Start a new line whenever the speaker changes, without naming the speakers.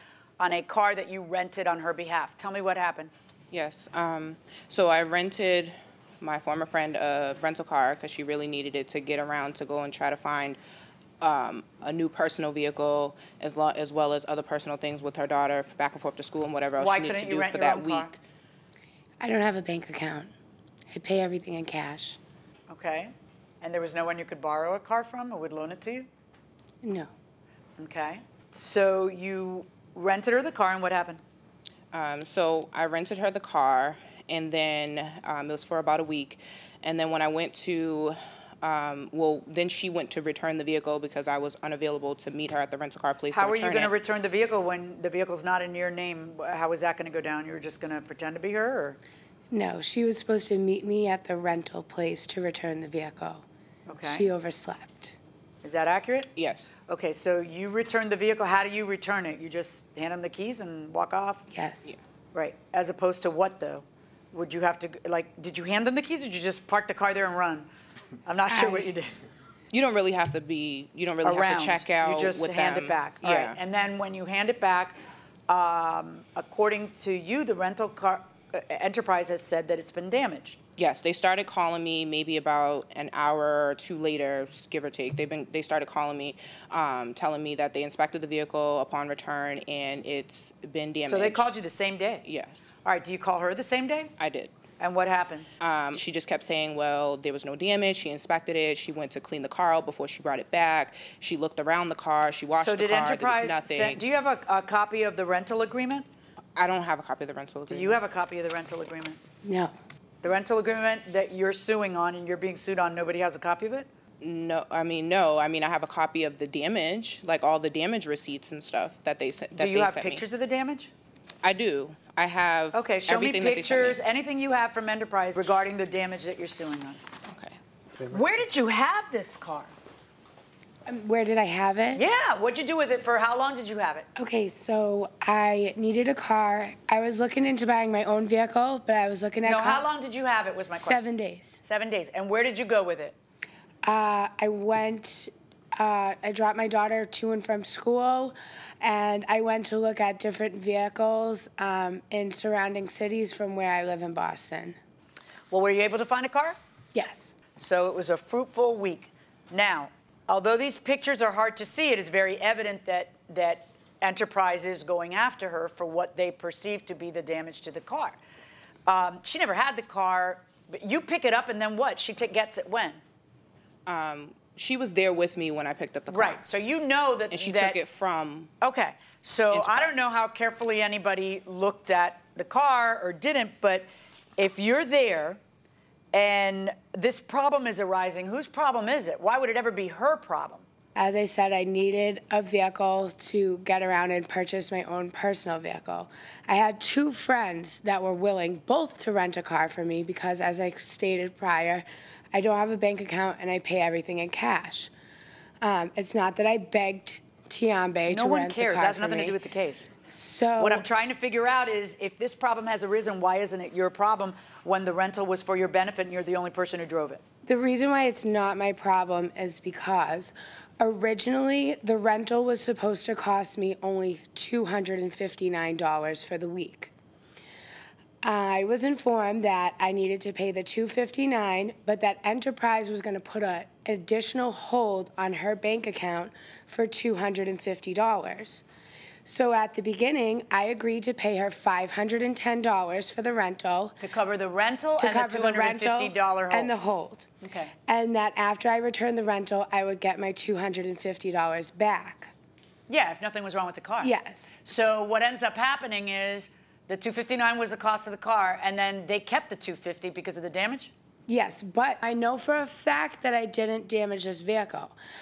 on a car that you rented on her behalf. Tell me what happened.
Yes. Um, so I rented my former friend a rental car because she really needed it to get around to go and try to find um, a new personal vehicle as, lo- as well as other personal things with her daughter for back and forth to school and whatever else
Why
she needs
couldn't
to
you
do
rent
for
your
that
own
week.
car?
I don't have a bank account. I pay everything in cash.
Okay. And there was no one you could borrow a car from or would loan it to you?
No.
Okay. So you rented her the car and what happened?
Um, so I rented her the car, and then um, it was for about a week. And then when I went to, um, well, then she went to return the vehicle because I was unavailable to meet her at the rental car place.
How are you going to return the vehicle when the vehicle's not in your name? How is that going to go down? You're just going to pretend to be her or?
No, she was supposed to meet me at the rental place to return the vehicle.
Okay.
She overslept.
Is that accurate?
Yes.
Okay, so you return the vehicle. How do you return it? You just hand them the keys and walk off?
Yes.
Right. As opposed to what though? Would you have to like? Did you hand them the keys, or did you just park the car there and run? I'm not sure what you did.
You don't really have to be. You don't really
Around.
have to check out
You just
with
hand
them.
it back. All right.
Yeah.
And then when you hand it back, um, according to you, the rental car uh, enterprise has said that it's been damaged.
Yes, they started calling me maybe about an hour or two later, give or take. They've been they started calling me, um, telling me that they inspected the vehicle upon return and it's been damaged.
So they called you the same day.
Yes,
All right. Do you call her the same day?
I did.
And what happens?
Um, she just kept saying, well, there was no damage. She inspected it. She went to clean the car out before she brought it back. She looked around the car. She washed
So
the
did
car. there
Enterprise
was nothing.
send, do you have a, a copy of the rental agreement?
I don't have a copy of the rental agreement.
Do you have a copy of the rental agreement?
No.
The rental agreement that you're suing on and you're being sued on, nobody has a copy of it?
No, I mean no. I mean I have a copy of the damage, like all the damage receipts and stuff that they sent. That
Do you
they
have
sent me.
pictures of the damage?
I do. I have.
Okay, show me
everything that they sent
pictures, anything you have from Enterprise regarding the damage that you're suing on.
Okay.
Where did you have this car?
Where did I have it?
Yeah, what'd you do with it for how long did you have it?
Okay, so I needed a car. I was looking into buying my own vehicle, but I was looking at
No, how long did you have it was my question.
Seven days.
Seven days. And where did you go with it?
Uh, I went, uh, I dropped my daughter to and from school, and I went to look at different vehicles um, in surrounding cities from where I live in Boston.
Well, were you able to find a car?
Yes.
So it was a fruitful week. Now, although these pictures are hard to see, it is very evident that that Enterprise is going after her for what they perceive to be the damage to the car. Um, she never had the car, but you pick it up and then what? She ta- gets it when?
She was there with me when I picked up the car.
Right. So you know that
And she
that,
took it from.
Okay. So I don't know how carefully anybody looked at the car or didn't, but if you're there and this problem is arising, whose problem is it? Why would it ever be her problem?
As I said, I needed a vehicle to get around and purchase my own personal vehicle. I had two friends that were willing both to rent a car for me because, as I stated prior, I don't have a bank account and I pay everything in cash. Um, it's not that I begged Tiambe
No
to
one
rent
cares.
the car
That has nothing
me.
to do with the case.
So
What I'm trying to figure out is if this problem has arisen, why isn't it your problem when the rental was for your benefit and you're the only person who drove it?
The reason why it's not my problem is because originally the rental was supposed to cost me only $259 for the week. I was informed that I needed to pay the 259, but that Enterprise was going to put an additional hold on her bank account for $250. So at the beginning, I agreed to pay her $510 for the rental
To cover the rental
to
and
cover
the
the
$250
rental
hold.
and the hold.
Okay.
And that after I returned the rental, I would get my $250 back.
yeah, if nothing was wrong with the car.
Yes.
So what ends up happening is the 259 was the cost of the car, and then they kept the 250 because of the damage.
Yes, but I know for a fact that I didn't damage this vehicle.